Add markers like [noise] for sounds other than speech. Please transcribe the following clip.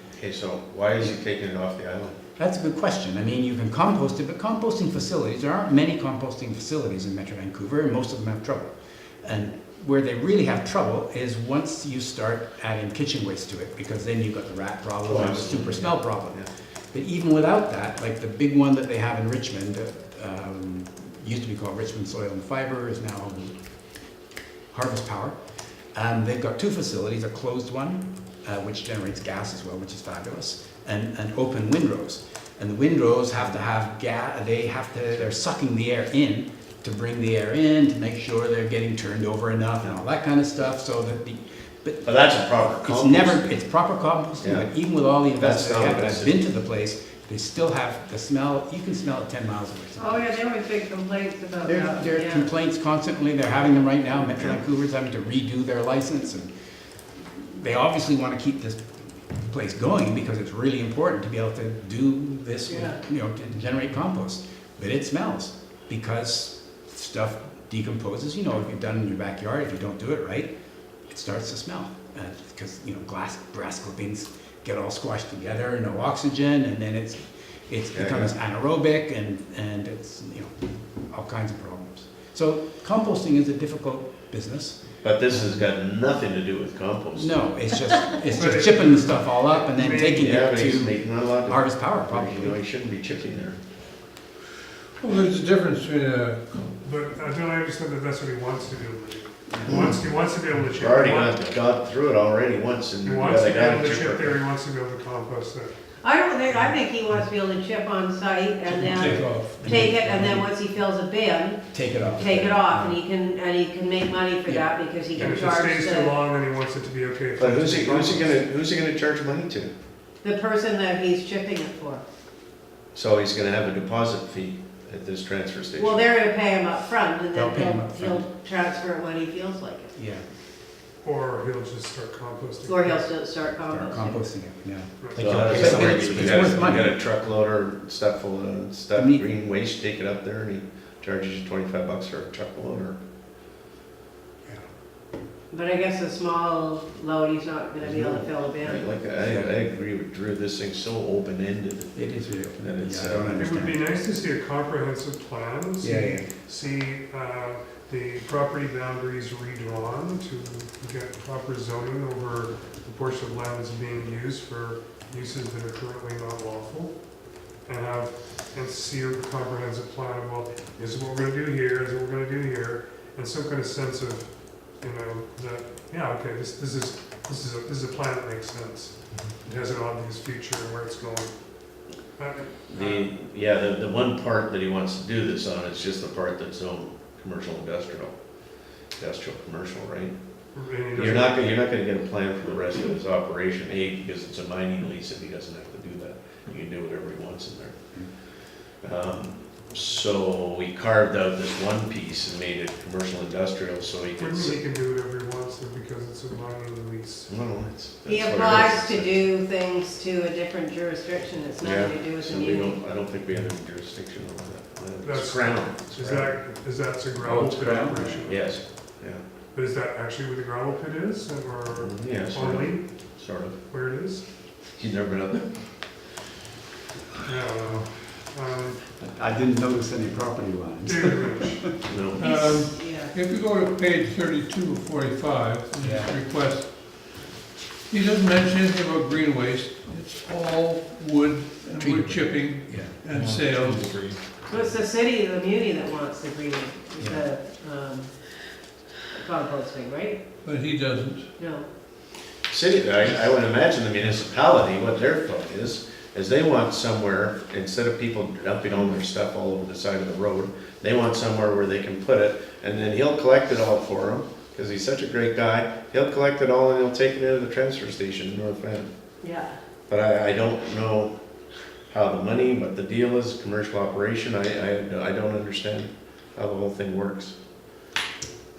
Okay, so why is he taking it off the island? That's a good question. I mean, you can compost it, but composting facilities, there aren't many composting facilities in Metro Vancouver, and most of them have trouble. And where they really have trouble is once you start adding kitchen waste to it, because then you've got the rat problem Oh, and the absolutely, super yeah. smell problem. Yeah. But even without that, like the big one that they have in Richmond, uh, um, used to be called Richmond Soil and Fiber, is now Harvest Power. Um, they've got two facilities, a closed one, uh, which generates gas as well, which is fabulous, and, and open windrows. And the windrows have to have gas, they have to, they're sucking the air in to bring the air in, to make sure they're getting turned over enough and all that kind of stuff, so that the, but But that's a proper it's compost. never, it's proper composting, Yeah. but even with all the That's investment they have, not and I've been to the place, they still have the smell, you can smell it ten miles away. Oh, yeah, there were big complaints about There, that, there are yeah. complaints constantly, they're having them right now, Metro Yeah. Vancouver's having to redo their license, and they obviously wanna keep this place going, because it's really important to be able to do this, Yeah. you know, to generate compost, but it smells, because stuff decomposes, you know, if you've done it in your backyard, if you don't do it right, it starts to smell, because, you know, glass, brass clippings get all squashed together, no oxygen, and then it's, it Yeah, becomes anaerobic and, and it's, you know, all kinds of problems. So composting is a difficult business. But this has got nothing to do with compost. No, it's just, it's just chipping the stuff all up and then Right. taking Yeah, but it he's to making a lot of. Harvest Power You know, probably. he shouldn't be chipping there. Well, there's a difference between a, But I don't understand that that's what he wants to do. He wants, he wants to be able to chip. We've already He wants- gone, gone through it already once and. He you wants to gotta gotta be able to chip it. there, he wants to be able to compost there. I don't think, I think he wants to be able to chip on site and take then off. take it, and then once he fills a bin, Take it off. take it off, and he can, and he can make money for that because he And can if it charge stays too the, long, then he wants it to be okay. for But him who's to he, who's he compost. gonna, who's he gonna charge money to? the person that he's chipping it for. So he's gonna have a deposit fee at this transfer station. Well, they're gonna pay him up front, and They'll then pay him he'll, upfront. he'll transfer it when he feels like it. Yeah, Or he'll just start composting. Or he'll still start start composting. composting it, yeah. Right. So Like, how does it's- that work? it's- You it's got- worth money. You got a truckload or stuff full of stuff, I mean- green waste, take it up there and he charges you twenty-five bucks for a truckload or. But I guess a small load, he's not gonna be able to fill a I bin. Like, I, I agree with Drew, this thing's so open-ended. It is real. Then it's, Yeah, I don't uh, It would be understand. nice to see a comprehensive plan, Yeah, yeah. see, see, uh, the property boundaries redrawn to get proper zoning over the portion of land that's being used for uses that are currently not lawful. And have, and see a comprehensive plan of, well, this is what we're gonna do here, this is what we're gonna do here, and some kind of sense of, you know, that, yeah, okay, this, this is, this is, a this is a plan that makes sense. It has an obvious future and where it's going. Uh, The, yeah, the, the one part that he wants to do this on is just the part that's own commercial industrial, industrial commercial, right? Really You're not, gonna- you're not gonna get a plan for the rest of his operation, A, because it's a mining lease and he doesn't have to do that. You can do whatever he wants in there. Um, So we carved out this one piece and made it commercial industrial so he could. Wouldn't s- he can do whatever he wants to because it's a mining lease? No, it's. He that's what it applies is. to do things to a different jurisdiction, it's Yeah, nothing to do with So the we muni. don't, I don't think we have any jurisdiction over that. It's That's- Crown. it's Is Crown. that, is that a Oh, gravel it's pit gravel. operation? Yes, yeah. But is that actually where the gravel pit is or Yeah, sort of, only sort of. where it is? He's never been up there? I don't know. [laughs] Um, I didn't notice any property lines. David Lynch. No. um, He's- Yeah. if you go to page thirty-two of forty-five, in his Yeah. request, he doesn't mention anything about green waste, it's all wood and Treated. wood chipping Yeah. and sales. So it's the city, the muni that wants the green, the, um, composting, right? But he doesn't. No, City, I, I would imagine the municipality, what their thought is, is they want somewhere, instead of people dumping all their stuff all over the side of the road, they want somewhere where they can put it, and then he'll collect it all for them, because he's such a great guy. He'll collect it all and he'll take it into the transfer station in North Van. yeah. But I, I don't know how the money, what the deal is, commercial operation, I, I, I don't understand how the whole thing works.